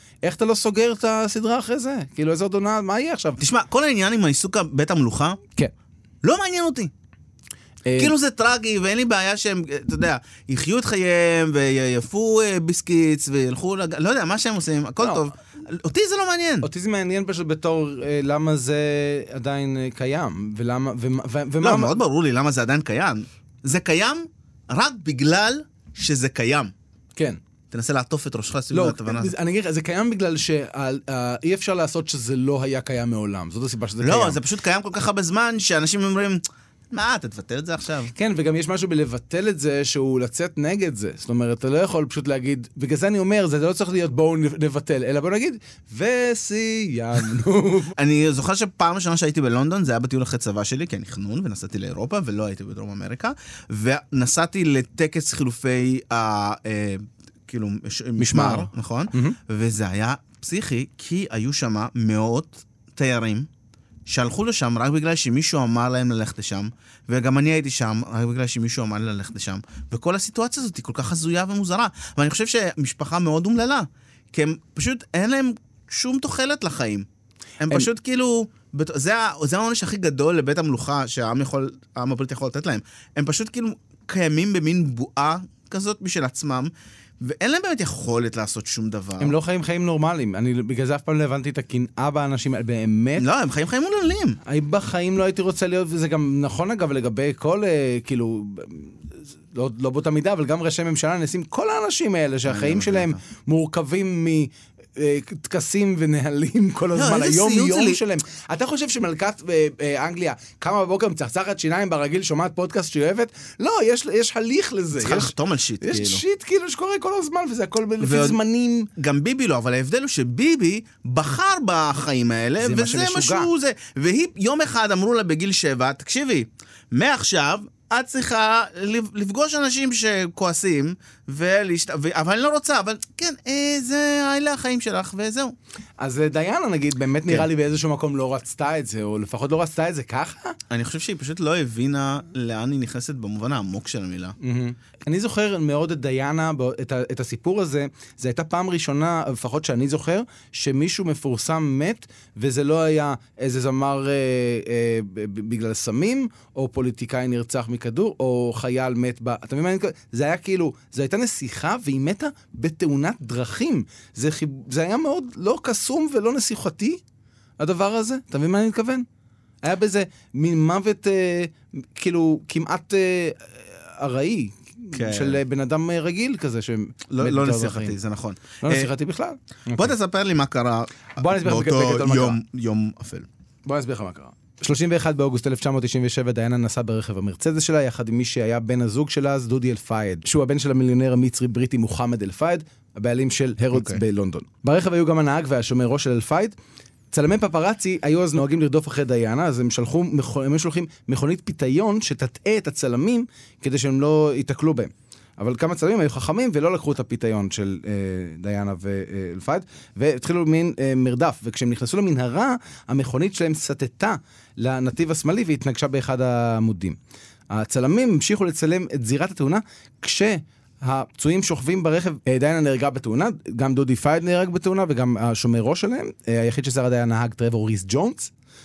איך אתה לא סוגר את הסדרה אחרי זה? כאילו איזה עוד עונה, מה יהיה עכשיו? תשמע, כל העניין עם העיסוק בית המלוכה, כן. לא מעניין אותי. אה, כאילו זה טרגי, ואין לי בעיה שהם, אה, אתה יודע, יחיו את חייהם, ויעפו אה, ביסקיץ, וילכו, לג... לא יודע, מה שהם עושים, הכל לא. טוב. אותי זה לא מעניין. אותי זה מעניין פשוט בתור אה, למה זה עדיין אה, קיים, ולמה... ומה- ו- ומה... לא, מאוד ברור לי למה זה עדיין קיים. זה קיים רק בגלל שזה קיים. כן. תנסה לעטוף את ראשך סביב לא, התובנה הזאת. אני אגיד לך, זה קיים בגלל שאי אפשר לעשות שזה לא היה קיים מעולם. זאת הסיבה שזה קיים. לא, זה פשוט קיים כל כך הרבה זמן, שאנשים אומרים, מה, אתה תבטל את זה עכשיו? כן, וגם יש משהו בלבטל את זה, שהוא לצאת נגד זה. זאת אומרת, אתה לא יכול פשוט להגיד, בגלל זה אני אומר, זה לא צריך להיות בואו נבטל, אלא בואו נגיד, וסיימנו. אני זוכר שפעם ראשונה שהייתי בלונדון, זה היה בטיול אחרי צבא שלי, כי אני חנון, ונסעתי לאירופה, ולא הייתי בדרום אמריקה, ונסעתי לטקס חילופי ה... אה, כאילו, מש- משמר, נכון? וזה היה פסיכי, כי היו שם מאות תיירים. שהלכו לשם רק בגלל שמישהו אמר להם ללכת לשם, וגם אני הייתי שם רק בגלל שמישהו אמר לי ללכת לשם. וכל הסיטואציה הזאת היא כל כך הזויה ומוזרה. ואני חושב שמשפחה מאוד אומללה, כי הם פשוט, אין להם שום תוחלת לחיים. הם הם- פשוט כאילו, בת- זה ה- זה העונש הכי גדול לבית המלוכה שהעם יכול, העם הבריטי יכול לתת להם. הם פשוט כאילו קיימים במין בועה כזאת משל עצמם, ואין להם באמת יכולת לעשות שום דבר. הם לא חיים חיים נורמליים. אני בגלל זה אף פעם לא הבנתי את הקנאה באנשים האלה, באמת. לא, הם חיים חיים מוללים. אני בחיים לא הייתי רוצה להיות, וזה גם נכון אגב לגבי כל, אה, כאילו, לא, לא באותה מידה, אבל גם ראשי ממשלה, נשיאים, כל האנשים האלה שהחיים שלהם מורכבים מ... אה, טקסים ונהלים כל הזמן, לא, איזה היום סיוט זה יום לי. שלהם. אתה חושב שמלכת אה, אה, אנגליה קמה בבוקר, מצחצחת שיניים ברגיל, שומעת פודקאסט שהיא אוהבת? לא, יש, יש הליך לזה. צריכה יש- לחתום על שיט, יש כאילו. שיט כאילו שקורה כל הזמן, וזה הכל ב- לפי ועוד- זמנים. גם ביבי לא, אבל ההבדל הוא שביבי בחר בחיים האלה, זה מה וזה מה שמשוגע. שהוא זה. והיא, יום אחד אמרו לה בגיל שבע, תקשיבי, מעכשיו את צריכה לב- לפגוש אנשים שכועסים, ולהשת... ו... אבל אני לא רוצה, אבל כן, אה, זה, אלה החיים שלך, וזהו. אז אה, דיאנה, נגיד, באמת כן. נראה לי באיזשהו מקום לא רצתה את זה, או לפחות לא רצתה את זה ככה. אני חושב שהיא פשוט לא הבינה לאן היא נכנסת במובן העמוק של המילה. Mm-hmm. אני זוכר מאוד את דיאנה, ב- את ה- את הסיפור הזה, זו הייתה פעם ראשונה, לפחות שאני זוכר, שמישהו מפורסם מת, וזה לא היה איזה זמר אה, אה, ב- ב- בגלל סמים, או פוליטיקאי נרצח מכדור, או חייל מת ב... אתה מבין מה אני מתכוון? זה היה כאילו, זו הייתה נסיכה, והיא מתה בתאונת דרכים. זה, חיב... זה היה מאוד לא קסום ולא נסיכתי, הדבר הזה. אתה מבין מה אני מתכוון? היה בזה מין מוות, אה, כאילו, כמעט אה, ארעי, כן. כן. של אה, בן אדם אה, רגיל כזה, שמת לא, לא בתאונת נסיכתי, דרכים. זה נכון. לא אה, נסיכתי בכלל. בוא תספר לי מה קרה אוקיי. בוא אני אסביר לך בגדול מה באותו קרה. יום, יום אפל. בוא אני אסביר לך מה קרה. 31 באוגוסט 1997, דיאנה נסעה ברכב המרצדס שלה, יחד עם מי שהיה בן הזוג שלה אז, דודי אל-פאייד, שהוא הבן של המיליונר המצרי-בריטי מוחמד אל-פאייד, הבעלים של הרודס אוקיי. okay. בלונדון. ברכב היו גם הנהג והשומר ראש של אל-פאייד. צלמי פפראצי היו אז נוהגים לרדוף אחרי דיאנה, אז הם שלחו, מכו- הם היו שולחים מכונית פיתיון שתטעה את הצלמים כדי שהם לא ייתקלו בהם. אבל כמה צלמים היו חכמים ולא לקחו את הפיתיון של אה, דיאנה ואלפייד, והתחילו מין אה, מרדף, וכשהם נכנסו למנהרה, המכונית שלהם סטתה לנתיב השמאלי והתנגשה באחד העמודים. הצלמים המשיכו לצלם את זירת התאונה, כשהפצועים שוכבים ברכב, אה, דיאנה נהרגה בתאונה, גם דודי פייד נהרג בתאונה וגם השומר ראש שלהם, אה, היחיד ששרד היה נהג טרוור ריס ג'ונס,